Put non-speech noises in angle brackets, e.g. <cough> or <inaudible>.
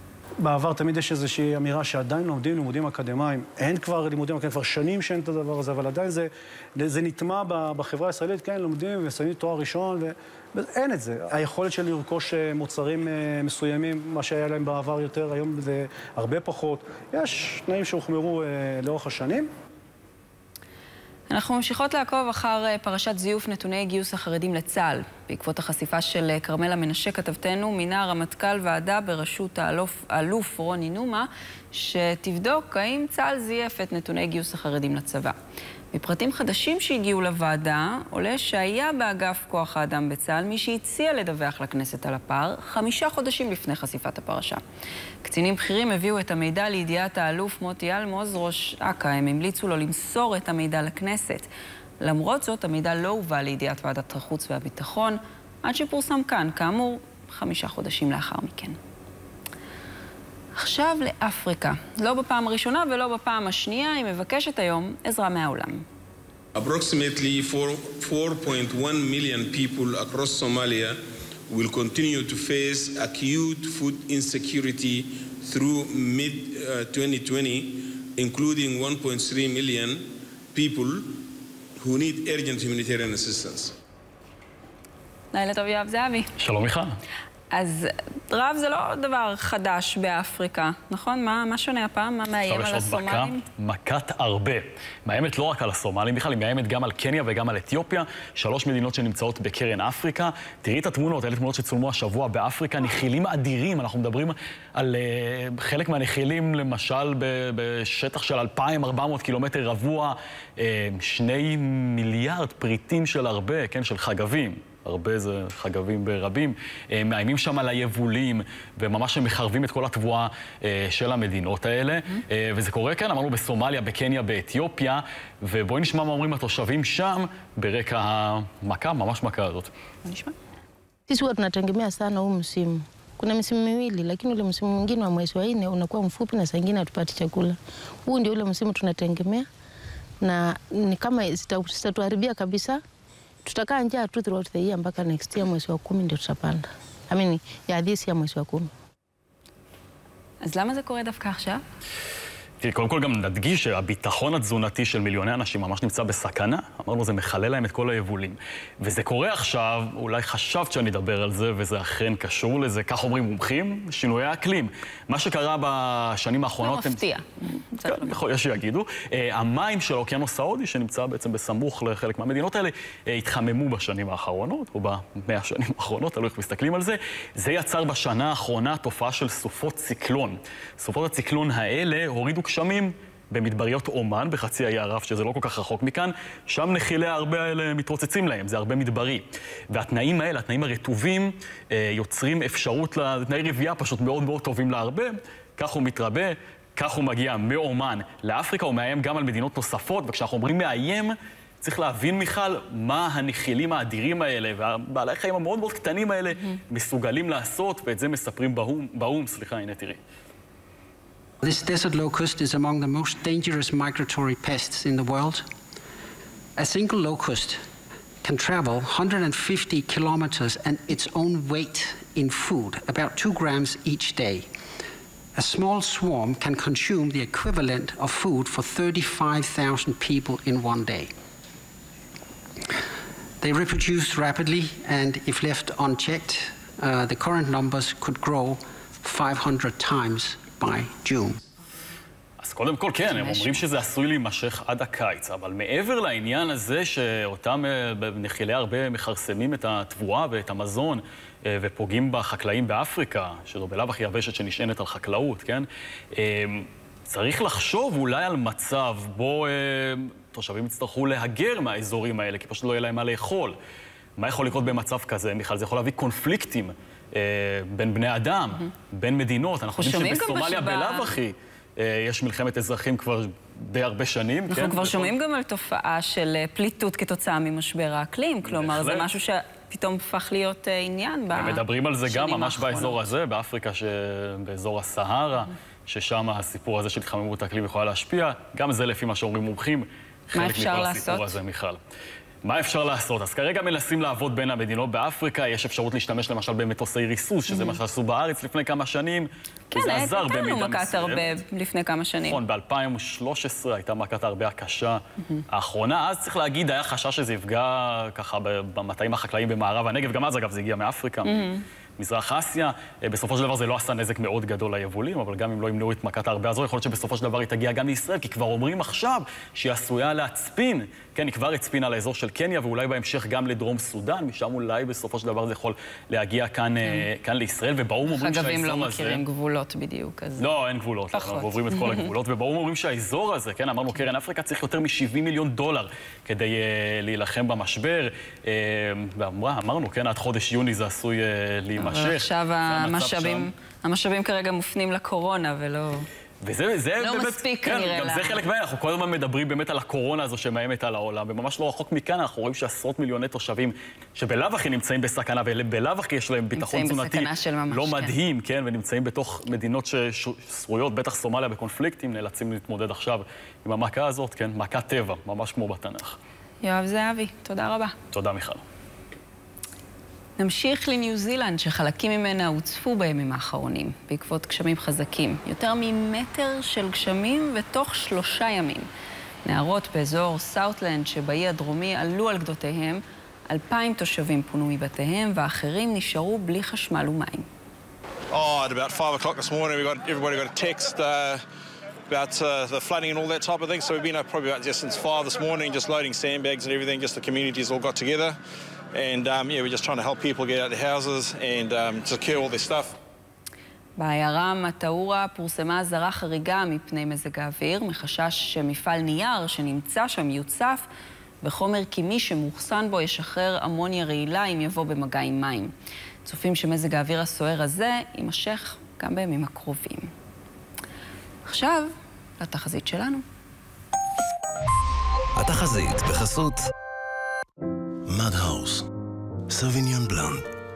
בעבר תמיד יש איזושהי אמירה שעדיין לומדים לימודים אקדמיים. אין כבר לימודים אקדמיים, כבר שנים שאין את הדבר הזה, אבל עדיין זה, זה נטמע בחברה הישראלית, כן, לומדים ומסיימים תואר ראשון, ואין את זה. היכולת של לרכוש אה, מוצרים אה, מסוימים, מה שהיה להם בעבר יותר, היום זה הרבה פחות. יש תנאים שהוחמרו אה, לאורך השנים. אנחנו ממשיכות לעקוב אחר פרשת זיוף נתוני גיוס החרדים לצה"ל. בעקבות החשיפה של כרמלה מנשה, כתבתנו, מינה הרמטכ"ל ועדה בראשות האלוף רוני נומה, שתבדוק האם צה"ל זייף את נתוני גיוס החרדים לצבא. מפרטים חדשים שהגיעו לוועדה, עולה שהיה באגף כוח האדם בצה"ל מי שהציע לדווח לכנסת על הפער חמישה חודשים לפני חשיפת הפרשה. קצינים בכירים הביאו את המידע לידיעת האלוף מוטי אלמוז, ראש אכ"א. הם המליצו לו למסור את המידע לכנסת. למרות זאת, המידע לא הובא לידיעת ועדת החוץ והביטחון, עד שפורסם כאן, כאמור, חמישה חודשים לאחר מכן. עכשיו לאפריקה. לא בפעם הראשונה ולא בפעם השנייה, היא מבקשת היום עזרה מהעולם. Approximately 4.1 million people across Somalia will continue to face acute food insecurity through mid-2020, uh, including 1.3 million people who need urgent humanitarian assistance. לילה טוב, יואב זהבי. שלום מיכל. אז רעב זה לא דבר חדש באפריקה, נכון? מה, מה שונה הפעם? מה מאיים על הסומלים? מכה, מכת הרבה. מאיימת לא רק על הסומלים בכלל, היא מאיימת גם על קניה וגם על אתיופיה, שלוש מדינות שנמצאות בקרן אפריקה. תראי את התמונות, אלה תמונות שצולמו השבוע באפריקה, נחילים אדירים, אנחנו מדברים על uh, חלק מהנחילים, למשל, בשטח של 2,400 קילומטר רבוע, uh, שני מיליארד פריטים של הרבה, כן, של חגבים. הרבה זה חגבים ברבים, אה, מאיימים שם על היבולים, וממש הם מחרבים את כל התבואה אה, של המדינות האלה. Mm-hmm. וזה קורה כאן, אמרנו בסומליה, בקניה, באתיופיה, ובואי נשמע מה אומרים התושבים שם ברקע המכה, ממש מכה הזאת. נשמע. Sisi huwa tunategemea sana huu msimu. Kuna misimu miwili, lakini ule msimu mwingine wa mwezi wa nne unakuwa mfupi na saa ingine hatupati chakula. Huu ndio ule msimu tunategemea, na ni kama zitatuharibia kabisa tutakaa njaa tu throughout the year mpaka next year mwezi wa kumi ndio tutapanda. I mean, ya yeah, this year mwezi wa kumi. אז למה זה קורה דווקא תראי, קודם כל גם נדגיש שהביטחון התזונתי של מיליוני אנשים ממש נמצא בסכנה. אמרנו, זה מכלה להם את כל היבולים. וזה קורה עכשיו, אולי חשבת שאני אדבר על זה, וזה אכן קשור לזה, כך אומרים מומחים, שינויי האקלים. מה שקרה בשנים האחרונות... לא מפתיע. כן, להיות שיגידו. המים של האוקיינוס ההודי, שנמצא בעצם בסמוך לחלק מהמדינות האלה, התחממו בשנים האחרונות, או במאה השנים האחרונות, תלוי איך מסתכלים על זה. זה יצר בשנה האחרונה תופעה של סופות ציקלון. סופות הציקלון האלה הורידו גשמים במדבריות אומן, בחצי האי ערב, שזה לא כל כך רחוק מכאן, שם נחילי הרבה האלה מתרוצצים להם, זה הרבה מדברי. והתנאים האלה, התנאים הרטובים, יוצרים אפשרות לתנאי רבייה פשוט מאוד מאוד טובים להרבה, כך הוא מתרבה, כך הוא מגיע מאומן לאפריקה, הוא מאיים גם על מדינות נוספות, וכשאנחנו אומרים מאיים, צריך להבין, מיכל, מה הנחילים האדירים האלה והבעלי חיים המאוד מאוד קטנים האלה מסוגלים לעשות, ואת זה מספרים באו"ם, סליחה, הנה תראי. This desert locust is among the most dangerous migratory pests in the world. A single locust can travel 150 kilometers and its own weight in food, about two grams each day. A small swarm can consume the equivalent of food for 35,000 people in one day. They reproduce rapidly, and if left unchecked, uh, the current numbers could grow 500 times by June. אז קודם כל, כן, הם אומרים שזה עשוי להימשך עד הקיץ, אבל מעבר לעניין הזה שאותם נחילי הרבה מכרסמים את התבואה ואת המזון ופוגעים בחקלאים באפריקה, שזו בלאו הכי יבשת שנשענת על חקלאות, כן? צריך לחשוב אולי על מצב בו תושבים יצטרכו להגר מהאזורים האלה, כי פשוט לא יהיה להם מה לאכול. מה יכול לקרות במצב כזה, מיכל? זה יכול להביא קונפליקטים. בין בני אדם, בין מדינות. אנחנו יודעים שבסומליה בלאו הכי יש מלחמת אזרחים כבר די הרבה שנים. אנחנו כבר שומעים גם על תופעה של פליטות כתוצאה ממשבר האקלים. כלומר, זה משהו פתאום הפך להיות אה, עניין בשנים מדברים על זה גם ממש האחרונות. באזור הזה, באפריקה, ש... באזור הסהרה, ששם הסיפור הזה של התחממות האקלים יכולה להשפיע. גם זה לפי מה שאומרים מומחים. חלק מכל לעשות? הסיפור הזה, מיכל. מה אפשר לעשות? אז כרגע מנסים לעבוד בין המדינות באפריקה, יש אפשרות להשתמש למשל במטוסי ריסוס, שזה Mhm. מה שעשו בארץ לפני כמה שנים. כן, הייתה לנו מכת. הרבה לפני כמה שנים. נכון, ב-2013 הייתה מכת ההרבה הקשה האחרונה. אז צריך להגיד, היה חשש שזה יפגע ככה במטעים החקלאיים במערב הנגב. גם אז, אגב, זה הגיע מאפריקה, מהמם. מזרח אסיה. אה, בסופו של דבר זה לא עשה נזק מאוד גדול ליבולים, אבל גם אם לא ימנעו את מכת ההרבה הזו, יכול להיות שבסופו של דבר היא תגיע גם לישראל, כי כבר אומרים עכשיו שהיא עשויה להצפין. כן, היא כבר הצפינה לאזור של קניה, ואולי בהמשך גם לדרום סודאן, משם אולי בסופו של דבר זה יכול להגיע כאן, אה, כאן לישראל, ובאו"ם אומרים אגב, שהאזור אם הזה... לא מכירים גבולות בדיוק, אז... לא, אין גבולות. פחות. אנחנו עוברים את כל <laughs> הגבולות, ובאו"ם אומרים שהאזור הזה, כן, אמרנו קרן אפריקה, צריך יותר מ-70 מיליון דולר כדי uh, להילחם במשבר. Uh, ואמרנו, כן, עד חודש יוני זה עשוי uh, להימשך. אבל עכשיו המשאבים, המשאבים כרגע מופנים לקורונה ולא... וזה זה לא באמת, מספיק כן, כנראה גם לה- זה חלק מהעניין, אנחנו כל הזמן מדברים באמת על הקורונה הזו שמאיימת על העולם, וממש לא רחוק מכאן אנחנו רואים שעשרות מיליוני תושבים שבלאו הכי נמצאים בסכנה, ובלאו הכי יש להם ביטחון תזונתי לא כן. מדהים, כן, ונמצאים בתוך מדינות ששרויות, בטח סומליה בקונפליקטים, נאלצים להתמודד עכשיו עם המכה הזאת, כן, מכת טבע, ממש כמו בתנ"ך. יואב זהבי, תודה רבה. תודה, מיכל. נמשיך לניו זילנד, שחלקים ממנה הוצפו בימים האחרונים, בעקבות גשמים חזקים. יותר ממטר של גשמים ותוך שלושה ימים. נערות באזור סאוטלנד שבאי הדרומי עלו על גדותיהם, אלפיים תושבים פונו מבתיהם ואחרים נשארו בלי חשמל ומים. Oh, at about five o'clock this morning, we got everybody got a text uh, about uh, the flooding and all that type of thing. So we've been up probably about just since five this morning, just loading sandbags and everything. Just the communities all got together, and um, yeah, we're just trying to help people get out of their houses and um, secure all their stuff. בעיירה מטאורה פורסמה אזהרה חריגה מפני מזג האוויר, מחשש שמפעל נייר שנמצא שם יוצף וחומר קימי שמאוחסן בו ישחרר אמוניה רעילה אם יבוא במגע עם מים. צופים שמזג האוויר הסוער הזה יימשך גם בימים הקרובים. עכשיו, לתחזית שלנו. התחזית בחסות מדהאוס, סוויניון בלאן,